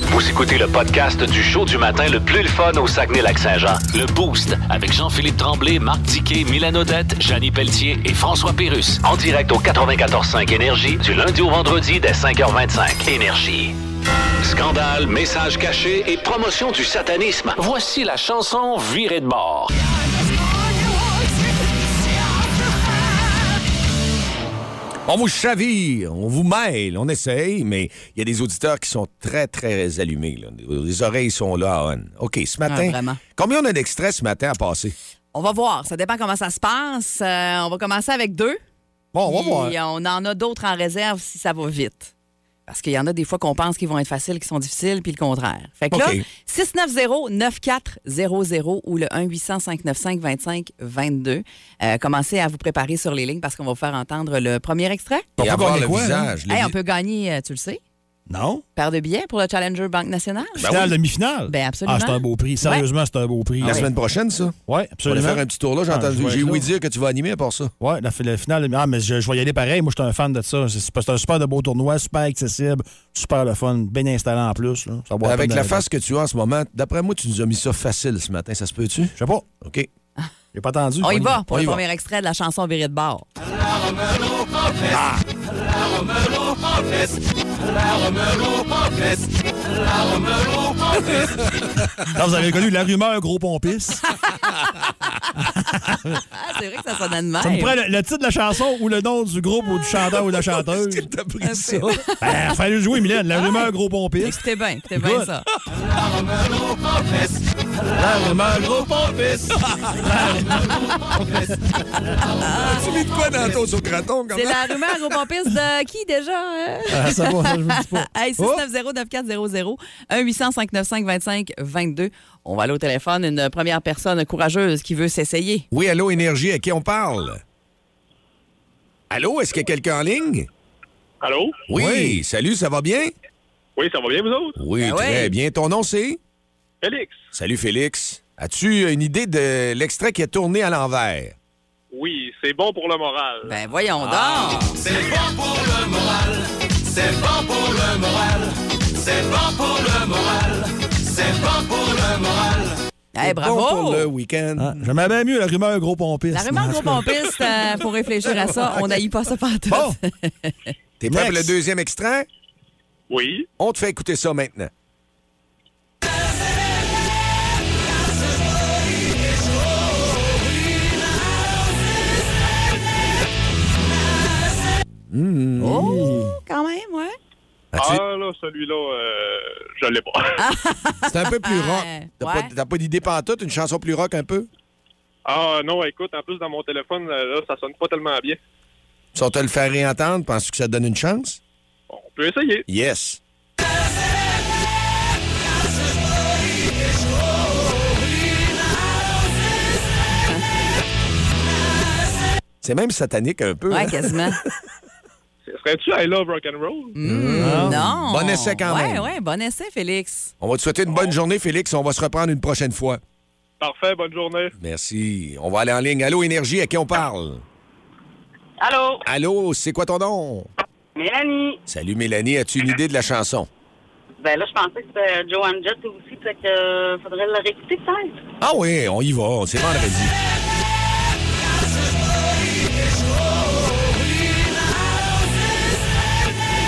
Vous écoutez le podcast du show du matin le plus le fun au Saguenay-Lac-Saint-Jean. Le Boost avec Jean-Philippe Tremblay, Marc Tiquet, Milan Odette, Janine Pelletier et François Pérus. En direct au 94.5 Énergie du lundi au vendredi dès 5h25. Énergie. Scandale, messages cachés et promotion du satanisme. Voici la chanson Virée de bord. On vous chavire, on vous mêle, on essaye, mais il y a des auditeurs qui sont très, très allumés. là. Les oreilles sont là à on. OK, ce matin, vraiment. combien on a d'extraits ce matin à passer? On va voir. Ça dépend comment ça se passe. Euh, on va commencer avec deux. Bon, Ah, on va Puis, voir. euh, on en a d'autres en réserve si ça va vite. Parce qu'il y en a des fois qu'on pense qu'ils vont être faciles, qui sont difficiles, puis le contraire. Fait que OK. là, 690-9400 ou le 1-800-595-2522. Euh, commencez à vous préparer sur les lignes parce qu'on va vous faire entendre le premier extrait. Et peut à voir gagner le quoi, là? visage. le Hey, vi- on peut gagner, euh, tu le sais, Non? paire de billets pour le Challenger Banque Nationale. Finale, demi-finale? Ben, absolument. Ah, c'est un beau prix. Sérieusement, c'est un beau prix. Ah, La semaine prochaine, ça? Ouais, On va absolument. faire un petit tour là. J'ai Ah, je entendu- vais j'ai être ouï là. dire que tu vas animer à part ça. Ouais, la, fi- la finale. Ah, mais je, je vais y aller pareil. Moi, je suis un fan de ça. C'est c'est un super de beau tournoi, super accessible, super le fun, bien installé en plus. là. Ça vaut Avec peine la de- face que tu as en ce moment, d'après moi, tu nous as mis ça facile ce matin. Ça se peut-tu? Je sais pas. OK. J'ai pas attendu. On y va pour on le y va. premier extrait de la chanson Virée de bord. Là, vous avez connu la rumeur gros pompiste. Ah, c'est vrai que ça sonne de même. Ça me prend le, le titre de la chanson ou le nom du groupe ou du chanteur ou de la chanteuse. T'as pris ça? Ben, fallait le jouer, Mylène. La rumeur gros pompiste. Écoutez bien, écoutez bien Good. ça. La rumeur gros pompiste. Tu mets de quoi dans ton socraton comme C'est la rumeur au pompiste de qui déjà? hein? Ah, ça va, ça, je vous le dis pas. Oh! Hey, 690-9400, 1-800-595-2522. On va aller au téléphone, une première personne courageuse qui veut s'essayer. Oui, allô, Énergie, à qui on parle? Allô, est-ce qu'il y a quelqu'un en ligne? Allô? Oui. Salut, ça va bien? Oui, ça va bien, vous autres? Oui, Ben très oui. bien. Ton nom, c'est? Félix? Salut, Félix. As-tu une idée de l'extrait qui a tourné à l'envers? Eh, Oui, c'est bon pour le moral. Ben voyons donc. C'est bon pour le moral. C'est bon pour le moral. C'est bon pour le moral. C'est bon pour C'est le moral. Eh, bravo! Bon pour le week-end. Ah, J'aimais bien mieux la rumeur gros pompiste. La rumeur gros pompiste, euh, pour réfléchir à ça, on n'aille pas ça par tout. Bon. T'es prêt pour le Next. deuxième extrait? Oui. On te fait écouter ça maintenant. Oh, quand même, ouais. As-tu- Ah, là, celui-là, euh, je l'ai pas. C'est un peu plus rock. T'as Ah. Ouais. pas, t'as pas d'idée pantoute, une chanson plus rock un peu? Ah, non, écoute, en plus, dans mon téléphone, euh, là, ça sonne pas tellement bien. Si on te le fait réentendre, penses-tu que ça te donne une chance? On peut essayer. Yes. C'est même satanique un Oh! peu. Ouais, hein? quasiment. Serais-tu I Love Rock'n'Roll? Mm, non. Bon essai quand même. Ouais, ouais, bon essai, Félix. On va te souhaiter une bonne journée, Félix. On va se reprendre une prochaine fois. Parfait, bonne journée. Merci. On va aller en ligne. Allô, Énergie, à qui on parle? Allô, Allô, c'est quoi ton nom? Mélanie. Salut, Mélanie. As-tu une idée de la chanson? Ben là, je pensais que c'était Joanne Jett aussi, fait que euh, faudrait le réécouter peut-être. Ah oui, on y va. C'est vendredi.